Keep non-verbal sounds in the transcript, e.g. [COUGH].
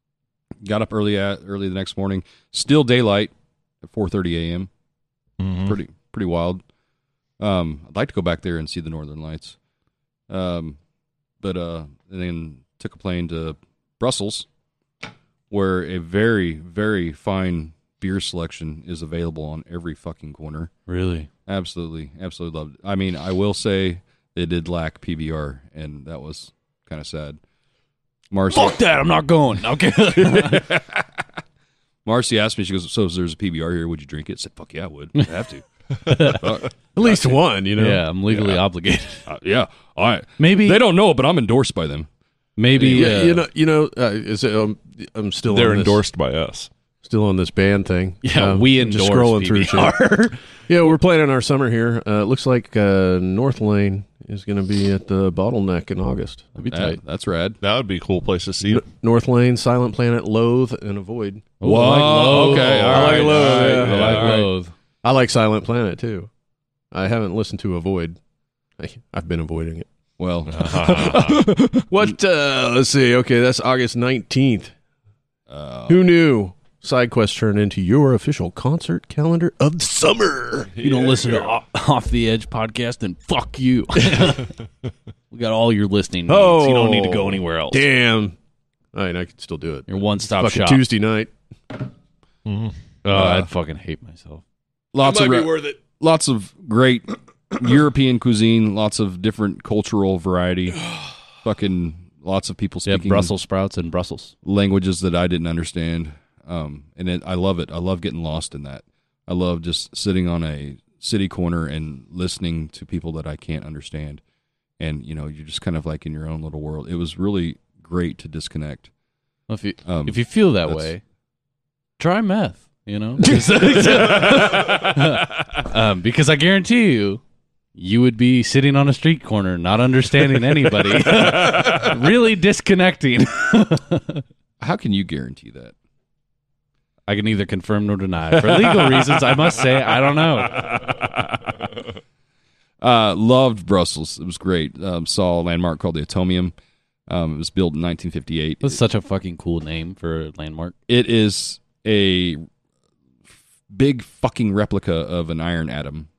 got up early at early the next morning. Still daylight at 4:30 a.m. Mhm. Pretty pretty wild. Um, I'd like to go back there and see the northern lights. Um, but uh, and then took a plane to Brussels, where a very very fine beer selection is available on every fucking corner. Really? Absolutely, absolutely loved it. I mean, I will say they did lack PBR, and that was kind of sad. Marcy, Fuck that! I'm not going. Okay. Marcy asked me, she goes, "So, if there's a PBR here, would you drink it?" I said, "Fuck yeah, I would. I have to. Fuck. At least one, you [LAUGHS] know. yeah, I'm legally obligated. Uh, yeah, all right. Maybe. They don't know it, but I'm endorsed by them. maybe. Yeah, uh, you know, you know, uh, is it, um, I'm still They're on this- endorsed by us. still on this band thing. Yeah, Um, we I'm endorse just scrolling through. shit. PBR. Yeah, we're planning our summer here. Uh, it looks like uh, North Lane is going to be at the Bottleneck in August. That'd be That- tight. that's rad. That would be a cool place to [LAUGHS] see it. North Lane, Silent Planet, Loathe, and Avoid. Oh, Whoa, okay, all I like right, Loathe. all right, I yeah, like all right. Loathe. I like Silent Planet too. I haven't listened to Avoid. I, I've been avoiding it. Well, What? Uh, let's see. Okay, that's August 19th. uh, Who knew? SideQuest turned into your official concert calendar of the summer. You don't listen to Off- Off the Edge podcast, then fuck [LAUGHS] you. we got all your listening. Needs. you don't need to go Oh, anywhere else. Damn. I mean, I could still do it. Your one stop Fucking shop. Tuesday night. Oh, Uh, I'd fucking hate myself. lots of ra- worth it. lots of great European cuisine, lots of different cultural variety. Fucking lots of people Yeah, speaking Brussels sprouts and Brussels. languages that I didn't understand. Um, and it, I love it. I love getting lost in that. I love just sitting on a city corner and listening to people that I can't understand. And, you know, you're just kind of like in your own little world. It was really great to disconnect. If you Um, if you feel that that's- way, try meth. You know, [LAUGHS] um, because I guarantee you, you would be sitting on a street corner, not understanding anybody, [LAUGHS] really disconnecting. [LAUGHS] how can you guarantee that? I can neither confirm nor deny. For legal reasons, I must say I don't know. Uh, loved Brussels. It was great. Um, saw a landmark called the Atomium. Um, it was built in 1958. That's such a fucking cool name for a landmark. It is a big fucking replica of an iron atom.